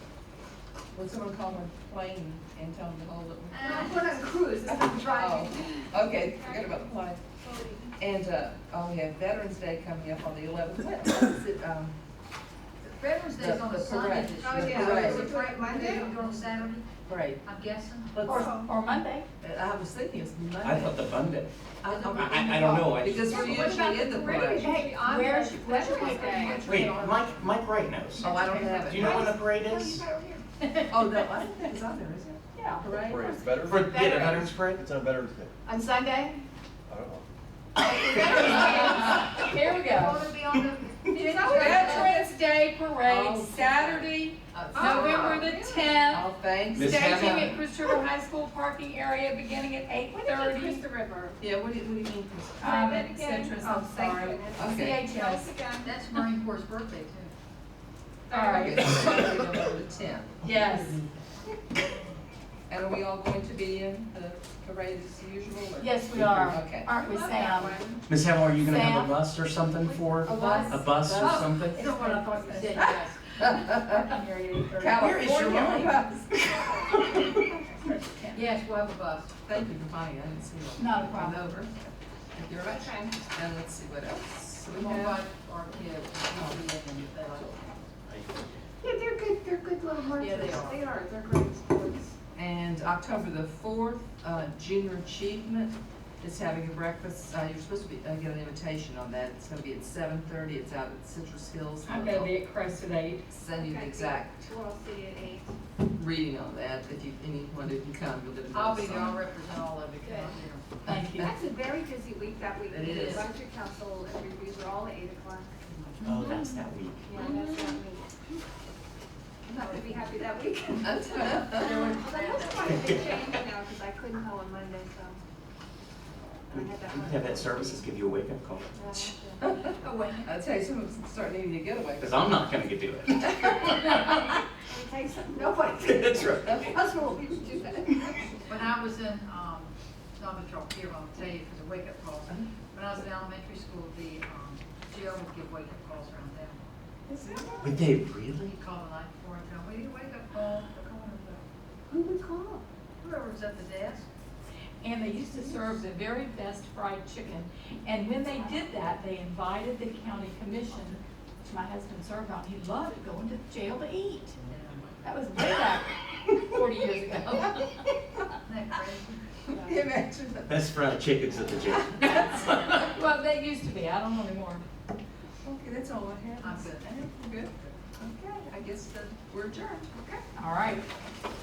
Would someone call my plane and tell them to hold it? No, I'm going on a cruise, it's not driving. Oh, Okay, forget about the plane. And, uh, oh, yeah, Veterans Day coming up on the eleventh, what, what is it, um, Veterans Day's The- on a the Sunday parade. this year. Oh, yeah. Right. Is it right Monday, Yeah. you're on Saturday, parade? I'm guessing? Let's- Or, or Monday. I was thinking it's Monday. I thought the Monday. I don't. I- I- I don't know, I- Because Yeah, we're but usually in the parade. Hey, where's, where's your birthday? Wait, Mike, Mike Wright knows. Oh, I don't have it. Do you know when the parade is? Oh, no, I don't think it's on there, is it? Yeah. Parade? Parade, better? For, yeah, the Veterans Parade? It's on Veterans Day. On Sunday? I don't know. Here we go. to be on It's Veterans Day Parade, Saturday, November the tenth, Oh, Uh, thanks. Miss staging Hannah. at Chris River High School parking area beginning at eight thirty. River. Yeah, what do you, what do you mean? Chris? Um, Say that again. Citrus, Oh, I'm thank sorry. goodness. Okay. CHS. That's Marine Corps' birthday too. All right. Okay, so we're gonna go to the 10th. Yes. And are we all going to be in the parade as usual? or- Yes, we are. Okay. Aren't we, um, Sam? Miss Hannah, are you gonna have Sam? a bus or something for, bus? a bus or Oh. something? It's not what I thought you said, yes. Parking area at 8:30. California. Yes, we'll have a bus. Thank you for buying, I didn't see that. Not a problem. Over. You're right. And let's see what else We we won't have. invite our kids. We'll be in them if they like it. Yeah, they're good, they're good little marchers. they are. They are, they're great sports. And October the fourth, uh, Junior Achievement is having a breakfast. Uh, you're supposed to be, uh, get an invitation on that. It's gonna be at seven thirty. It's out at Citrus Hills. I'm gonna be at Crested Eight. Send you the Okay. exact We'll see at eight. reading on that. If you, anyone who can come, you'll get a I'll be notice there, I'll on it. represent all of you, come on there. Thank you. That's a very busy week that week. It The is. Budget council and reviews are all at eight o'clock. Oh, that's that week. Yeah, that's not me. I'm not gonna be happy that week. Although that's why they changed now, because I couldn't go on Monday, so. And I had that. You Have that services give you a wake-up call, Yeah, I have to- Oh, I'll tell you, someone's starting needing to get away. because I'm not gonna do it. It takes, nobody, That's right. us will be to do that. When I was in, um, not that y'all care, but I'll tell you for the wake-up calls. When I was in elementary school, the, um, jail would give wake-up calls around town. Would they really? He'd call the night before and tell, we need a wake-up call, We're coming to the-" Who would call? whoever was at the desk. And they used to serve the very best fried chicken. And when they did that, they invited the county commission, which my husband served on. He loved going to jail to eat. That was way back forty years ago. Isn't that crazy? Imagine that. Best fried chickens at the jail. Well, they used to be, I don't know anymore. Okay, that's all I have. I'm good. Good? Okay, I guess that we're adjourned. Okay. All right.